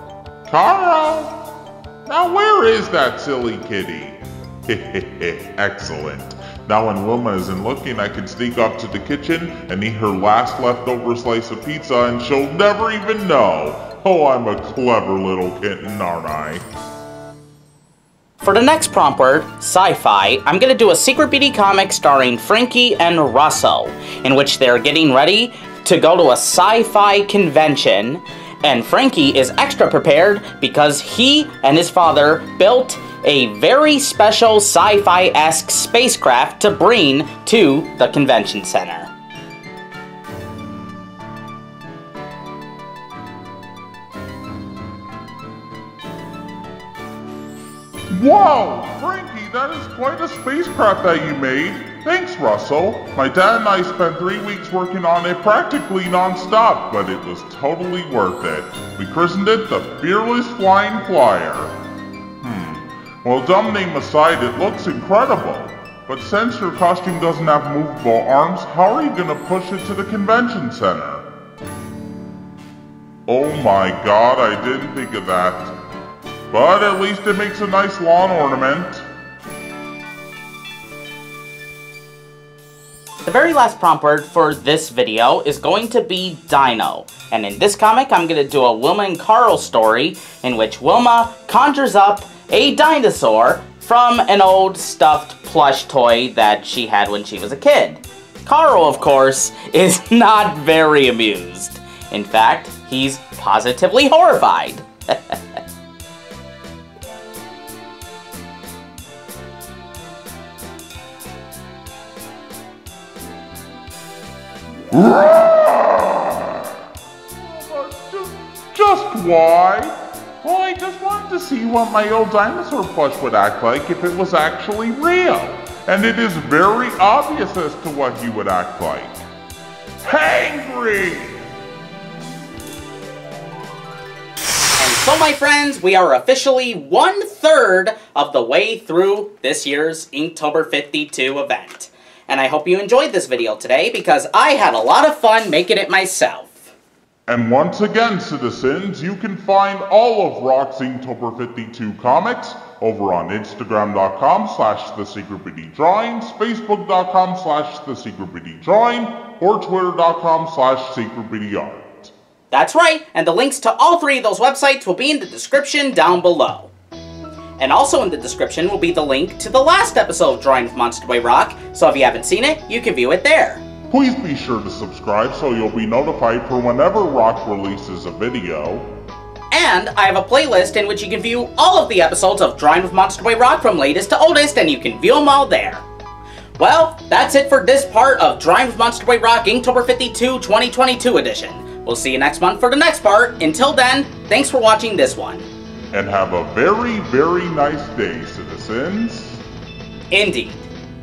Carl? Now where is that silly kitty? Excellent. Now when Wilma isn't looking, I can sneak off to the kitchen and eat her last leftover slice of pizza and she'll never even know. Oh, I'm a clever little kitten, aren't I? For the next prompt word, sci-fi, I'm going to do a Secret Beauty comic starring Frankie and Russell, in which they're getting ready to go to a sci-fi convention, and Frankie is extra prepared because he and his father built a very special sci-fi-esque spacecraft to bring to the convention center. Whoa! Frankie, that is quite a spacecraft that you made. Thanks, Russell. My dad and I spent three weeks working on it practically non-stop, but it was totally worth it. We christened it the Fearless Flying Flyer. Hmm. Well, dumb name aside, it looks incredible. But since your costume doesn't have movable arms, how are you gonna push it to the convention center? Oh my god, I didn't think of that. But at least it makes a nice lawn ornament. The very last prompt word for this video is going to be Dino. And in this comic, I'm going to do a Wilma and Carl story in which Wilma conjures up a dinosaur from an old stuffed plush toy that she had when she was a kid. Carl, of course, is not very amused. In fact, he's positively horrified. just why? Well, I just wanted to see what my old dinosaur plush would act like if it was actually real. And it is very obvious as to what he would act like. Hangry! And So, my friends, we are officially one third of the way through this year's Inktober 52 event. And I hope you enjoyed this video today because I had a lot of fun making it myself. And once again, citizens, you can find all of Roc's Inktober 52 comics over on Instagram.com slash TheSecretBeautyDrawings, Facebook.com slash TheSecretBeautyDrawing, or Twitter.com slash SecretBeautyArt. That's right, and the links to all three of those websites will be in the description down below. And also in the description will be the link to the last episode of Drawing with Monsterboy Roc, so if you haven't seen it, you can view it there. Please be sure to subscribe so you'll be notified for whenever Roc releases a video. And I have a playlist in which you can view all of the episodes of Drawing with Monsterboy Roc from latest to oldest, and you can view them all there. Well, that's it for this part of Drawing with Monsterboy Roc Inktober 52 2022 edition. We'll see you next month for the next part. Until then, thanks for watching this one. And have a very, very nice day, citizens. Indeed.